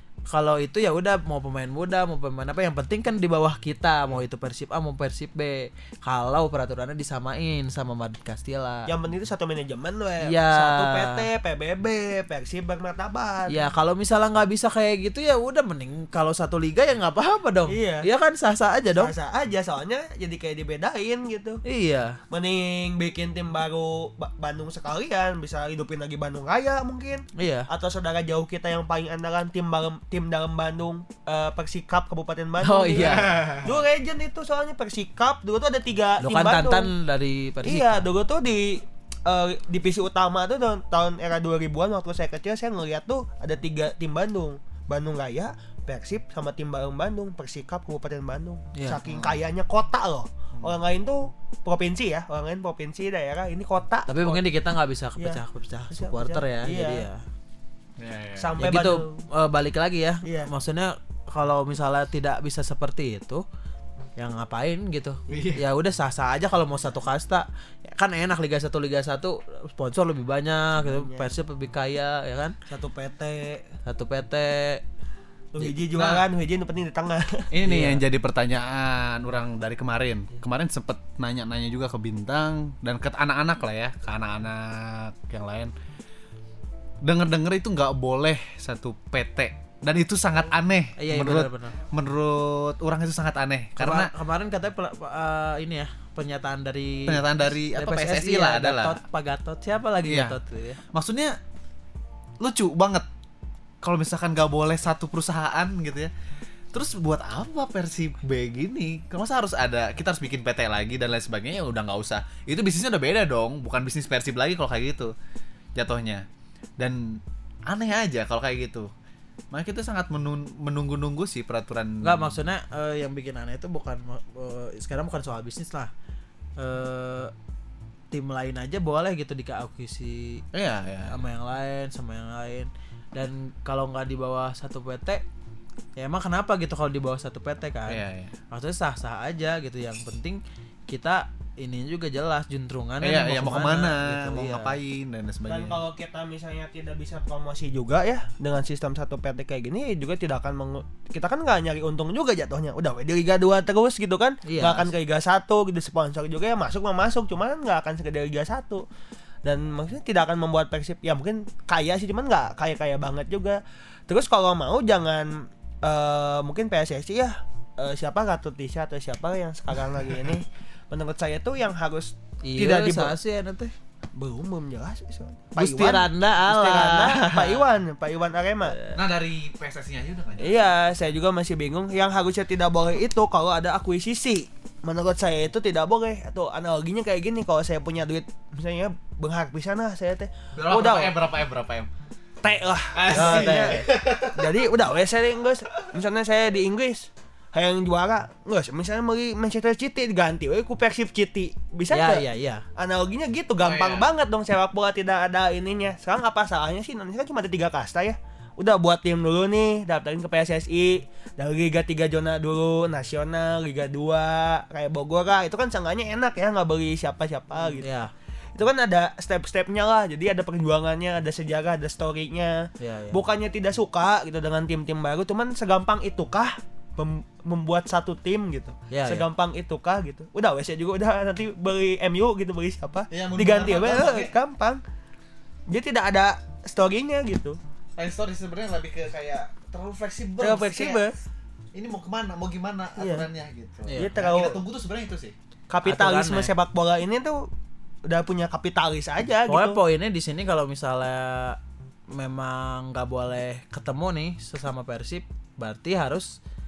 kalau itu ya udah mau pemain muda mau pemain apa yang penting kan di bawah kita mau itu persib A mau persib B kalau peraturannya disamain sama Madrid Castilla Yang penting itu satu manajemen weh. Iya. Satu PT, PBB, Persib Bermartabat. ya kalau misalnya nggak bisa kayak gitu ya udah mending kalau satu liga ya nggak apa-apa dong Iya. ya kan sah-sah aja dong Rasa aja soalnya jadi kayak dibedain gitu. iya Mending bikin tim baru Ba- Bandung sekalian, bisa hidupin lagi Bandung Raya mungkin. iya Atau saudara jauh kita yang paling andalan tim dalam tim dalam Bandung eh, Persikap Kabupaten Bandung. Oh, iya. Dulu legend itu soalnya Persikap dulu tuh ada tiga lo Ah, tim kan Bandung. tantan dari persib Iya, dulu tuh di eh, divisi utama tuh tahun, tahun era 2000-an waktu saya kecil saya ngeliat tuh ada tiga tim Bandung. Bandung Raya, Persib sama tim Bandung Bandung, Persikap Kabupaten Bandung. Iya. Hmm. Saking kayanya kota loh. Orang lain tuh provinsi ya, orang lain provinsi daerah, ini kota. tapi mungkin di kita nggak bisa kepecah-kepecah Iya. Bisa, supporter ya bisa. Iya. jadi ya Iya, iya. ya sampai gitu Bandung. eh, balik lagi ya Iya. maksudnya kalau misalnya tidak bisa seperti itu yang ngapain gitu Iya. ya udah sah sah aja kalau mau satu kasta Ya kan enak Liga 1 Liga 1 sponsor lebih banyak gitu Iya. Persib lebih kaya ya kan satu PT satu PT lu hiji juga kan hiji yang penting di tengah Iya. Ini nih yang jadi pertanyaan orang dari kemarin. Kemarin sempet nanya-nanya juga ke Bintang dan ke anak-anak lah ya, ke anak-anak yang lain. Dengar-dengar itu nggak boleh satu PT dan itu sangat aneh. Iya, iya, menurut benar-benar. menurut orang itu sangat aneh karena karena kemarin katanya pel- eh, ini ya pernyataan dari pernyataan dari apa PSSI ya, lah adalah. Gatot, Pak Gatot siapa lagi Iya. Gatot gitu ya Maksudnya lucu banget kalau misalkan nggak boleh satu perusahaan gitu ya. Terus buat apa versi B gini? Kalau masa harus ada kita harus bikin PT lagi dan lain sebagainya ya udah nggak usah. Itu bisnisnya udah beda dong, bukan bisnis Persib lagi kalau kayak gitu jatuhnya. Dan aneh aja kalau kayak gitu. Makanya kita sangat menun- menunggu-nunggu sih peraturan. Enggak maksudnya eh, yang bikin aneh itu bukan eh, sekarang bukan soal bisnis lah. Eh tim lain aja boleh gitu dikeakuisi Iya, iya. sama yang lain, sama yang lain. Dan kalau nggak di bawah satu PT, ya emang kenapa gitu kalau di bawah satu PT kan? Iya, iya. Maksudnya sah-sah aja gitu. Yang penting kita ini juga jelas juntrungannya Iya, nih iya, mau kemana, gitu, mau iya. ngapain dan lain dan sebagainya. kalau kita misalnya tidak bisa promosi juga ya dengan sistem satu PT kayak gini juga tidak akan mengu- kita kan nggak nyari untung juga jatuhnya udah we di Liga 2 terus gitu kan Iya. nggak akan ke Liga 1 gitu sponsor juga ya masuk mah masuk cuman nggak akan sekedar Liga 1 dan maksudnya tidak akan membuat Persib ya mungkin kaya sih cuman nggak kaya kaya banget juga terus kalau mau jangan eh, mungkin PSSI ya eh, siapa Ratu Tisha atau siapa yang sekarang lagi ini menurut saya tuh yang harus Iya, tidak di sah sih enak teh. belum belum jelas so. Gusti Randa Gusti Randa, Allah. Pak Iwan Pak Iwan Arema Nah, dari PSSI aja udah nggak jadi. iya saya juga masih bingung yang harusnya tidak boleh itu kalau ada akuisisi menurut saya itu tidak boleh atau analoginya kayak gini kalau saya punya duit misalnya benghak pisan lah saya teh Berapa, udah berapa M, berapa M, berapa M? T lah Asik. Ya, T. jadi udah wes saya Inggris misalnya saya di Inggris yang juara nggak misalnya beli Manchester City diganti we ku Persib City bisa Iya, nggak? iya, iya. analoginya gitu gampang Oh, iya. banget dong sepak bola tidak ada ininya sekarang apa salahnya sih Indonesia kan cuma ada tiga kasta ya udah buat tim dulu nih daftarin ke PSSI dari Liga 3 zona dulu nasional Liga 2 kayak Bogor lah itu kan seenggaknya enak ya nggak beli siapa-siapa gitu Iya. itu kan ada step-stepnya lah jadi ada perjuangannya ada sejarah ada storynya Iya, iya. bukannya tidak suka gitu dengan tim-tim baru cuman segampang itukah mem- membuat satu tim gitu Ya, ya. segampang itukah gitu udah WC juga udah nanti beli MU gitu beli siapa Iya, mau diganti dibilang apa gampang eh, ya. gampang jadi tidak ada storynya gitu Line story sebenarnya lebih ke kayak terlalu fleksibel. terlalu Maksudnya fleksibel Ini mau kemana, mau gimana Iya. aturannya gitu. Iya. Iya. Dia Yang kita terlalu tunggu tuh sebenarnya itu sih. kapitalisme aturannya. sepak bola ini tuh udah punya kapitalis aja Pokoknya gitu poinnya di sini kalau misalnya memang nggak boleh ketemu nih sesama Persib, berarti harus